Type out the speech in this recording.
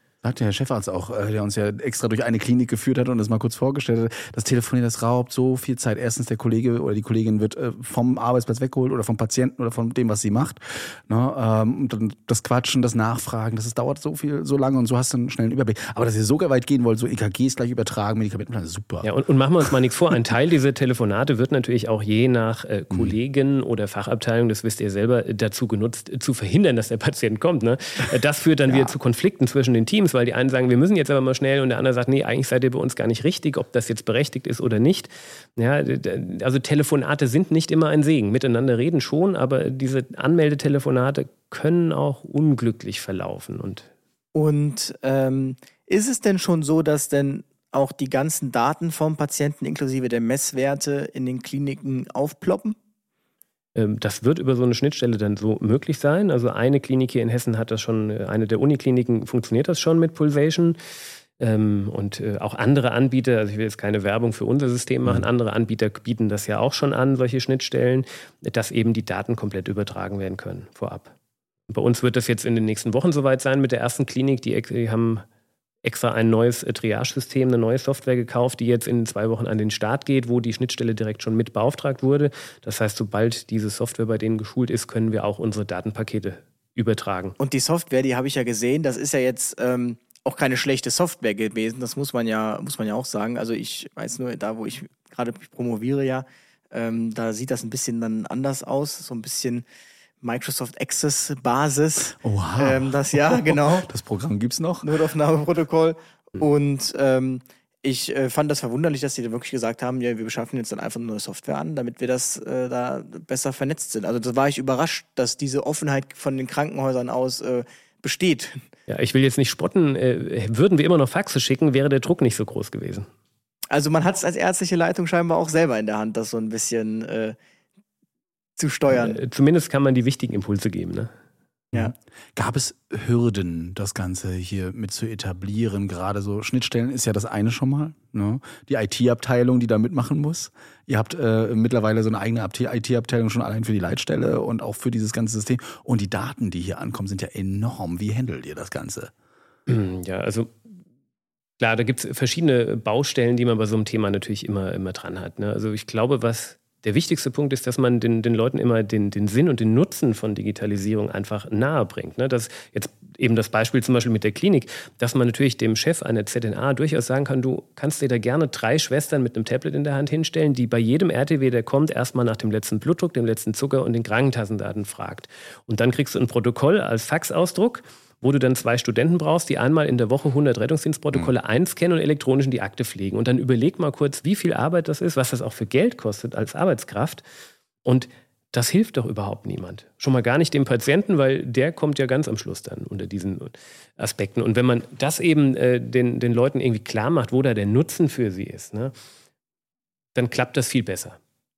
Sagt der Herr Chefarzt auch, äh, der uns ja extra durch eine Klinik geführt hat und das mal kurz vorgestellt hat. Das Telefonieren, das raubt so viel Zeit. Erstens, der Kollege oder die Kollegin wird äh, vom Arbeitsplatz weggeholt oder vom Patienten oder von dem, was sie macht. Ne? Ähm, und dann das Quatschen, das Nachfragen, das, dauert so viel, so lange und so hast du einen schnellen Überblick. Aber dass ihr so weit gehen wollt, so EKGs gleich übertragen, Medikamentenplan, super. Ja, und, und machen wir uns mal nichts vor. Ein Teil dieser Telefonate wird natürlich auch je nach äh, mhm. Kollegen oder Fachabteilung, das wisst ihr selber, dazu genutzt, zu verhindern, dass der Patient kommt. Ne? Das führt dann ja. wieder zu Konflikten zwischen den Teams, weil die einen sagen, wir müssen jetzt aber mal schnell und der andere sagt, nee, eigentlich seid ihr bei uns gar nicht richtig, ob das jetzt berechtigt ist oder nicht. Ja, also Telefonate sind nicht immer ein Segen. Miteinander reden schon, aber diese Anmeldetelefonate können auch unglücklich verlaufen. Und, und ähm, ist es denn schon so, dass denn auch die ganzen Daten vom Patienten inklusive der Messwerte in den Kliniken aufploppen? Ähm, das wird über so eine Schnittstelle dann so möglich sein. Also eine Klinik hier in Hessen hat das schon, äh, eine der Unikliniken funktioniert das schon mit Pulsation. Ähm, und äh, auch andere Anbieter, also ich will jetzt keine Werbung für unser System machen, mhm. andere Anbieter bieten das ja auch schon an, solche Schnittstellen, dass eben die Daten komplett übertragen werden können vorab. Bei uns wird das jetzt in den nächsten Wochen soweit sein mit der ersten Klinik. Die, die haben extra ein neues äh, Triage-System, eine neue Software gekauft, die jetzt in zwei Wochen an den Start geht, wo die Schnittstelle direkt schon mit beauftragt wurde. Das heißt, sobald diese Software bei denen geschult ist, können wir auch unsere Datenpakete übertragen. Und die Software, die habe ich ja gesehen, das ist ja jetzt ähm, auch keine schlechte Software gewesen. Das muss man ja, muss man ja auch sagen. Also ich weiß nur, da wo ich gerade promoviere ja, ähm, da sieht das ein bisschen dann anders aus, so ein bisschen Microsoft Access Basis. Wow. Ähm, das ja, genau. Das Programm gibt's noch. Notaufnahmeprotokoll. Mhm. Und ähm, ich äh, fand das verwunderlich, dass sie da wirklich gesagt haben, ja, wir beschaffen jetzt dann einfach eine neue Software an, damit wir das äh, da besser vernetzt sind. Also da war ich überrascht, dass diese Offenheit von den Krankenhäusern aus äh, besteht. Ja, ich will jetzt nicht spotten. Äh, würden wir immer noch Faxe schicken, wäre der Druck nicht so groß gewesen. Also man hat es als ärztliche Leitung scheinbar auch selber in der Hand, das so ein bisschen äh, zu steuern. Äh, zumindest kann man die wichtigen Impulse geben. Ne? Ja. Gab es Hürden, das Ganze hier mit zu etablieren? Gerade so Schnittstellen ist ja das eine schon mal. Ne? Die IT-Abteilung, die da mitmachen muss. Ihr habt äh, mittlerweile so eine eigene IT-Abteilung schon allein für die Leitstelle und auch für dieses ganze System. Und die Daten, die hier ankommen, sind ja enorm. Wie handelt ihr das Ganze? Ja, also klar, da gibt es verschiedene Baustellen, die man bei so einem Thema natürlich immer, immer dran hat. Ne? Also ich glaube, was der wichtigste Punkt ist, dass man den, den Leuten immer den, den Sinn und den Nutzen von Digitalisierung einfach nahe bringt. Ne? Das jetzt eben das Beispiel zum Beispiel mit der Klinik, dass man natürlich dem Chef einer ZNA durchaus sagen kann, du kannst dir da gerne drei Schwestern mit einem Tablet in der Hand hinstellen, die bei jedem RTW, der kommt, erstmal nach dem letzten Blutdruck, dem letzten Zucker und den Krankentassendaten fragt. Und dann kriegst du ein Protokoll als Faxausdruck wo du dann zwei Studenten brauchst, die einmal in der Woche 100 Rettungsdienstprotokolle mhm. einscannen und elektronisch in die Akte pflegen. Und dann überleg mal kurz, wie viel Arbeit das ist, was das auch für Geld kostet als Arbeitskraft. Und das hilft doch überhaupt niemand. Schon mal gar nicht dem Patienten, weil der kommt ja ganz am Schluss dann unter diesen Aspekten. Und wenn man das eben äh, den, den Leuten irgendwie klar macht, wo da der Nutzen für sie ist, ne, dann klappt das viel besser.